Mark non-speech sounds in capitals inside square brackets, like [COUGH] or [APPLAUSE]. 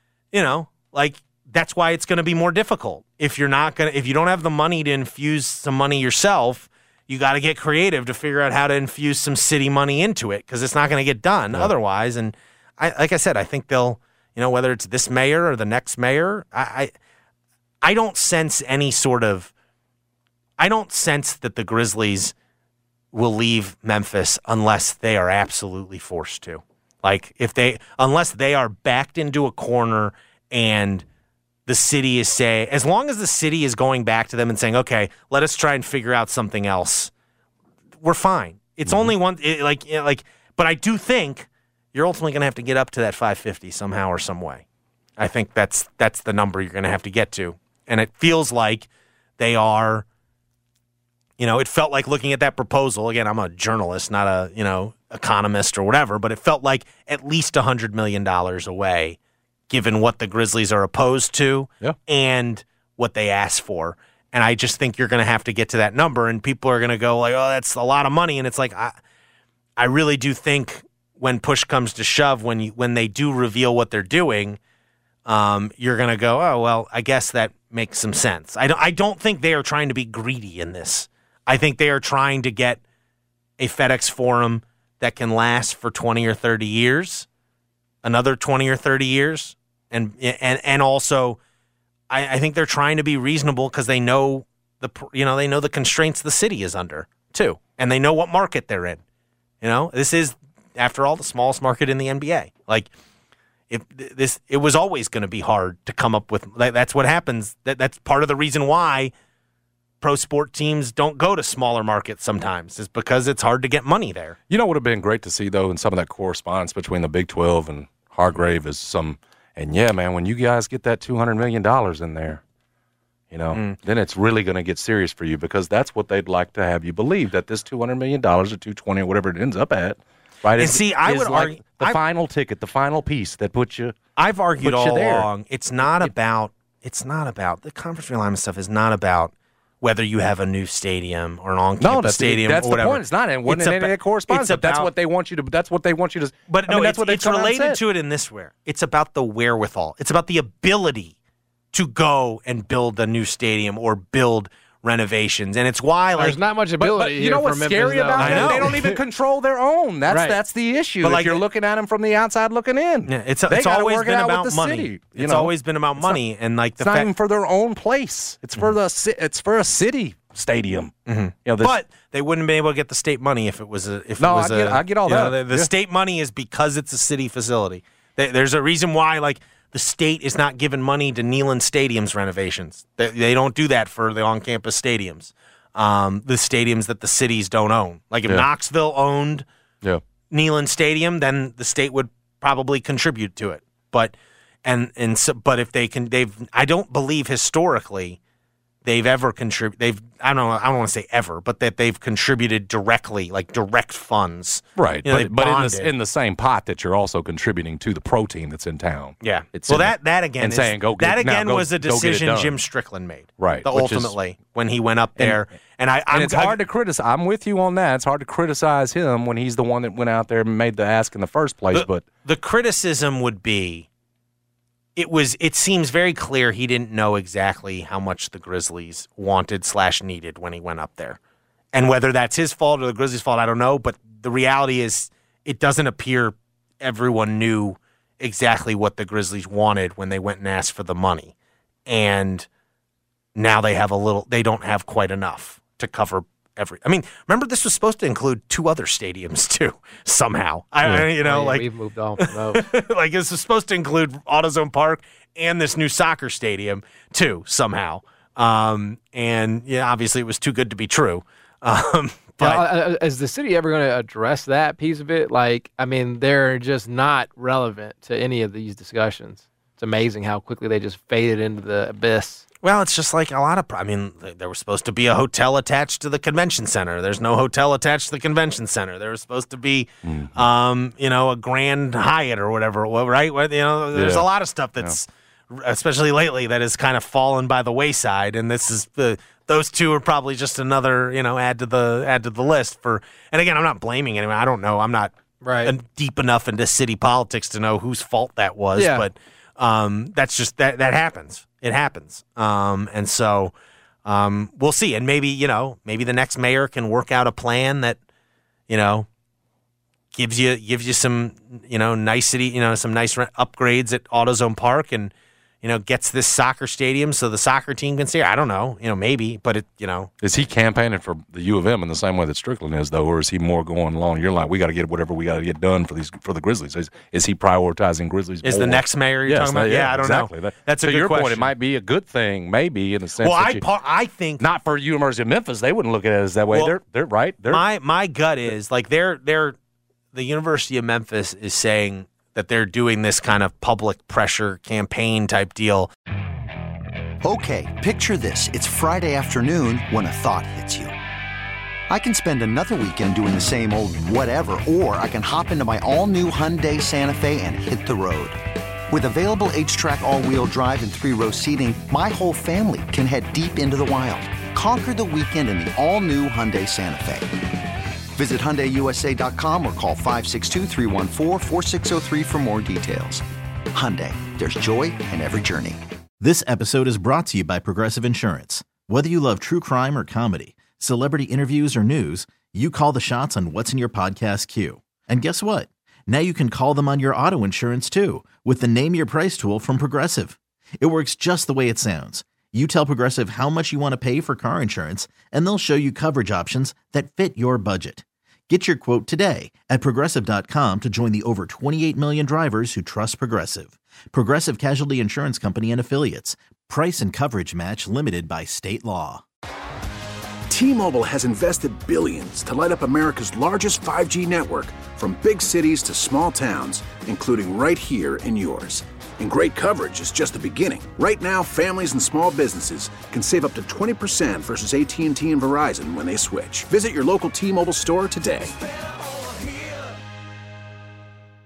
you know, like that's why it's going to be more difficult. If you're not going to if you don't have the money to infuse some money yourself, you got to get creative to figure out how to infuse some city money into it cuz it's not going to get done otherwise and I like I said I think they'll, you know, whether it's this mayor or the next mayor, I I, I don't sense any sort of I don't sense that the Grizzlies will leave Memphis unless they are absolutely forced to. Like if they unless they are backed into a corner and the city is say as long as the city is going back to them and saying, "Okay, let us try and figure out something else." We're fine. It's only one it, like it, like but I do think you're ultimately going to have to get up to that 550 somehow or some way. I think that's that's the number you're going to have to get to. And it feels like they are you know, it felt like looking at that proposal. Again, I'm a journalist, not a, you know, economist or whatever, but it felt like at least $100 million away, given what the Grizzlies are opposed to and what they asked for. And I just think you're going to have to get to that number, and people are going to go, like, oh, that's a lot of money. And it's like, I, I really do think when push comes to shove, when, you, when they do reveal what they're doing, um, you're going to go, oh, well, I guess that makes some sense. I don't, I don't think they are trying to be greedy in this. I think they are trying to get a FedEx forum that can last for 20 or 30 years, another 20 or 30 years. And, and, and also, I, I think they're trying to be reasonable because they know the, pr- you know, they know the constraints the city is under too. And they know what market they're in. You know, this is, after all, the smallest market in the NBA. Like, if th- this it was always going to be hard to come up with that, that's what happens that that's part of the reason why pro sport teams don't go to smaller markets sometimes is because it's hard to get money there You know what would have been great to see though in some of that correspondence between the Big Twelve and Hargrave is some and yeah, man, when you guys get that two hundred million dollars in there, you know, Mm. then it's really gonna get serious for you because that's what they'd like to have you believe that this two hundred million dollars or two twenty or whatever it ends up at, right? And is- see, I is would like argue- the I- final ticket, the final piece that puts you I've argued puts you all there. along it's not about it's not about the conference realignment stuff is not about whether you have a new stadium or an on-campus No, that's the, stadium that's or the whatever. point. It's not in one It's in aba- any of the correspondence. it's but that's about- what they want you to. That's what they want you to. But I no, mean, that's it's, what they it's come out and related said. to it in this way. It's about the wherewithal. It's about the ability to go and build a new stadium or build renovations, and it's why like There's not much But- but ability you know what's scary about I that? know. They don't even control their own. That's Right. that's the issue. But But like- if you're looking at them from the outside looking in, Yeah, it's They it's gotta always work it been out with about the money. city, you it's know? always been about It's not- money, and like the it's not fact Mm-hmm. even for their own place. It's for the ci- it's for a city stadium. Mm-hmm. You know, this- but they wouldn't be able to get the state money if it was a. If No, it was I get- a- I get all you know, that. the the Yeah. state money is because it's a city facility. There- There's a reason why, like the state is not giving money to Neyland Stadium's renovations. They, they don't do that for the on-campus stadiums, um, the stadiums that the cities don't own. Like if Yeah. Knoxville owned yeah. Neyland Stadium, then the state would probably contribute to it. But and and so, but if they can, they've I don't believe historically they've ever contributed. They've I don't know, I don't want to say ever, but that they've contributed directly, like direct funds. Right, You know, but, they've but in, the, bonded. in the same pot that you're also contributing to the protein that's in town. yeah. It's well, in that the- that again and is, saying go get, that now again go- was a go get it decision done. Jim Strickland made. Right, The, which is- ultimately when he went up there, and, I I'm, and it's hard to criticize. I'm with you on that. It's hard to criticize him when he's the one that went out there and made the ask in the first place. The- but the criticism would be it was it seems very clear he didn't know exactly how much the Grizzlies wanted slash needed when he went up there. And whether that's his fault or the Grizzlies' fault, I don't know. But the reality is it doesn't appear everyone knew exactly what the Grizzlies wanted when they went and asked for the money. And now they have a little they don't have quite enough to cover every I mean, remember this was supposed to include two other stadiums [LAUGHS] too, somehow. I, I- you know, Oh, yeah, like we've moved on from those. [LAUGHS] like this is supposed to include AutoZone Park and this new soccer stadium too somehow. Um, and yeah, obviously it was too good to be true. Um, [LAUGHS] but Now, uh, uh, is the city ever going to address that piece of it? Like, I mean, they're just not relevant to any of these discussions. It's amazing how quickly they just faded into the abyss. well, it's just like a lot of. pro- I mean, th- there was supposed to be a hotel attached to the convention center. There's no hotel attached to the convention center. There was supposed to be, Mm-hmm. um, you know, a Grand Hyatt or whatever. it wa- Right? Well, You know, there's Yeah. a lot of stuff that's, especially lately, that has kind of fallen by the wayside. And this is the those two are probably just another, you know, add to the add to the list for. And again, I'm not blaming anyone. I don't know. I'm not Right. en- deep enough into city politics to know whose fault that was. Yeah. But um, that's just that that happens. It happens. Um, and so um, we'll see. And maybe you know, maybe the next mayor can work out a plan that you know gives you gives you some you know nicety you know some nice re- upgrades at AutoZone Park and you know gets this soccer stadium so the soccer team can stay. I don't know. You know maybe, but it you know Is he campaigning for the U of M in the same way that Strickland is, though, or is he more going along? You're like, we got to get whatever we got to get done for these for the Grizzlies. Is, is he prioritizing Grizzlies? Is the more? next mayor you're Yes, talking about? that- Yeah, I don't know. exactly. That- That's a to good your point. It question. might be a good thing, maybe in the sense. Well, that I you- par- I think not for University of Memphis. They wouldn't look at it as that way. Well, they're they're right. They're my my gut is like they're they're the University of Memphis is saying that they're doing this kind of public pressure campaign type deal. Okay, picture this. It's Friday afternoon when a thought hits you. I can spend another weekend doing the same old whatever, or I can hop into my all new Hyundai Santa Fe and hit the road. With available H track, all wheel drive, and three row seating, my whole family can head deep into the wild. Conquer the weekend in the all new Hyundai Santa Fe. Visit HyundaiUSA.com or call 562-314-4603 for more details. Hyundai, there's joy in every journey. This episode is brought to you by Progressive Insurance. Whether you love true crime or comedy, celebrity interviews or news, you call the shots on what's in your podcast queue. And guess what? Now you can call them on your auto insurance too with the Name Your Price tool from Progressive. It works just the way it sounds. You tell Progressive how much you want to pay for car insurance, and they'll show you coverage options that fit your budget. Get your quote today at progressive.com to join the over 28 million drivers who trust Progressive. Progressive Casualty Insurance Company and Affiliates. Price and coverage match limited by state law. T-Mobile has invested billions to light up America's largest 5G network from big cities to small towns, including right here in yours. And great coverage is just the beginning. Right now, families and small businesses can save up to 20% versus AT&T and Verizon when they switch. Visit your local T-Mobile store today.